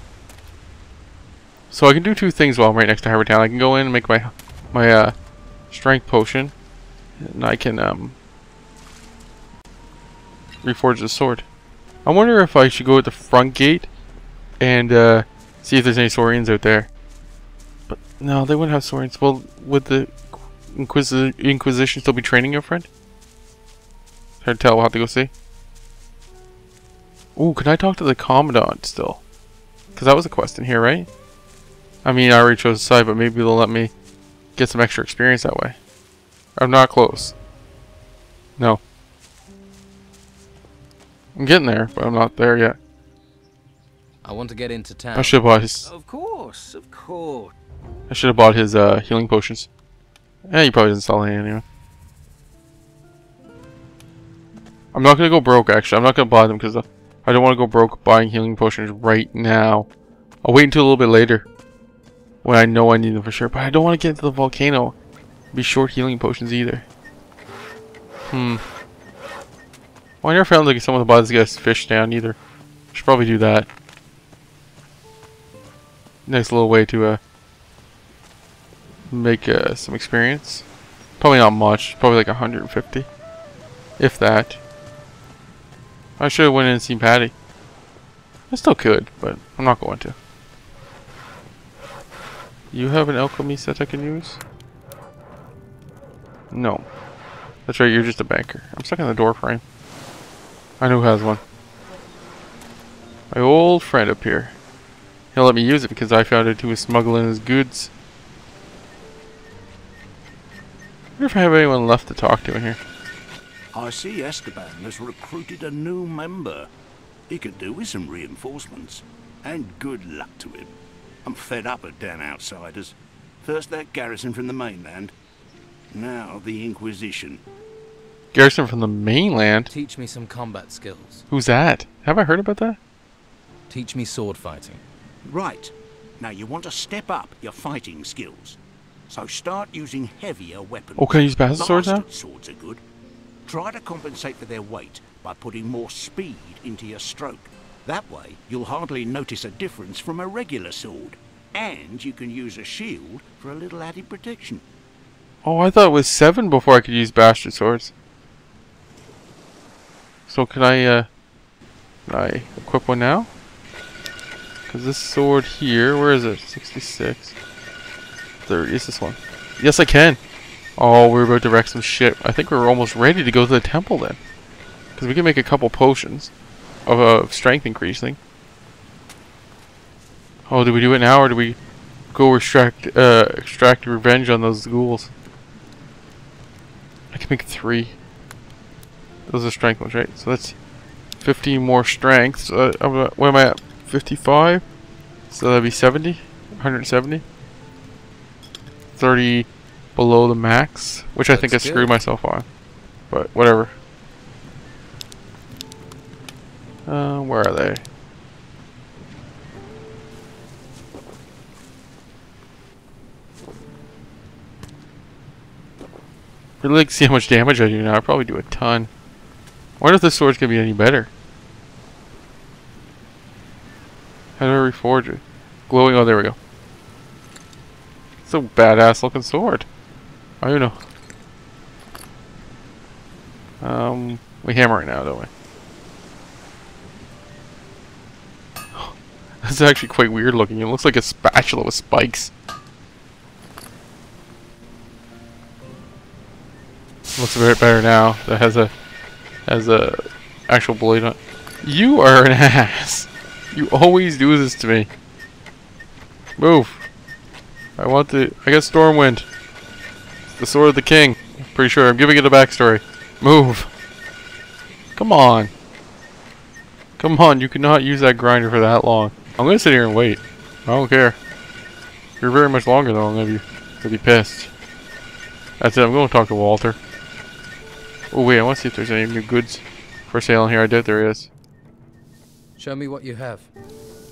So I can do two things while I'm right next to Harbor Town. I can go in and make my my uh, strength potion, and I can um, reforge the sword. I wonder if I should go at the front gate and uh, see if there's any Saurians out there. But no, they wouldn't have Saurians. Well, would the Inquisi Inquisition still be training your friend? Hard to tell. We'll have to go see. Ooh, can I talk to the Commandant still? Because that was a quest in here, right? I mean, I already chose a side, but maybe they'll let me get some extra experience that way. I'm not close. No. I'm getting there, but I'm not there yet. I want to get into town. I should have bought his. Of course, of course. I should have bought his uh, healing potions. Yeah, he probably doesn't sell any anyway. I'm not gonna go broke. Actually, I'm not gonna buy them because I don't want to go broke buying healing potions right now. I'll wait until a little bit later when I know I need them for sure. But I don't want to get into the volcano. Be short healing potions either. Hmm. I never found like someone to buy this guy's fish down either. Should probably do that. Nice little way to uh make uh, some experience. Probably not much. Probably like 150, if that. I should have went in and seen Patty. I still could, but I'm not going to. You have an alchemy set I can use? No. That's right, you're just a banker. I'm stuck in the door frame. I know who has one. My old friend up here. He'll let me use it because I found out he was smuggling his goods. I wonder if I have anyone left to talk to in here. I see Esteban has recruited a new member. He could do with some reinforcements. And good luck to him. I'm fed up of damn outsiders. First that garrison from the mainland. Now the Inquisition. Garrison from the mainland? Teach me some combat skills. Who's that? Have I heard about that? Teach me sword fighting. Right. Now you want to step up your fighting skills. So start using heavier weapons. Oh, can I use battle swords now? Bastard swords are good. Try to compensate for their weight by putting more speed into your stroke. That way, you'll hardly notice a difference from a regular sword. And you can use a shield for a little added protection. Oh, I thought it was seven before I could use bastard swords. So can I, uh, can I equip one now? Because this sword here, where is it? 66. 30 is this one. Yes, I can. Oh, we're about to wreck some shit. I think we're almost ready to go to the temple then. Because we can make a couple potions of uh, strength increasing. Oh, do we do it now or do we go extract, uh, extract revenge on those ghouls? I can make three. Those are strength ones, right? So that's 15 more strength. So uh, what am I at? 55? So that'd be 70? 170? 30 below the max, which I think I screwed good. myself on. But whatever. Uh, where are they? Really like to see how much damage I do now. I probably do a ton. I wonder if this sword's gonna be any better. How do I reforge it? Glowing. Oh, there we go. It's a badass looking sword. I don't know. Um, we hammer it now, don't we? That's actually quite weird looking. It looks like a spatula with spikes. Looks a bit better now. That has a has a actual blade on. You are an ass. You always do this to me. Move. I want the. I got Stormwind. The sword of the king. Pretty sure. I'm giving it a backstory. Move. Come on. Come on. You cannot use that grinder for that long. I'm gonna sit here and wait. I don't care. You're very much longer though, I'm gonna be, gonna be pissed. That's it. I'm to talk to Walter. Oh wait, I want to see if there's any new goods for sale in here. I doubt there is. Show me what you have.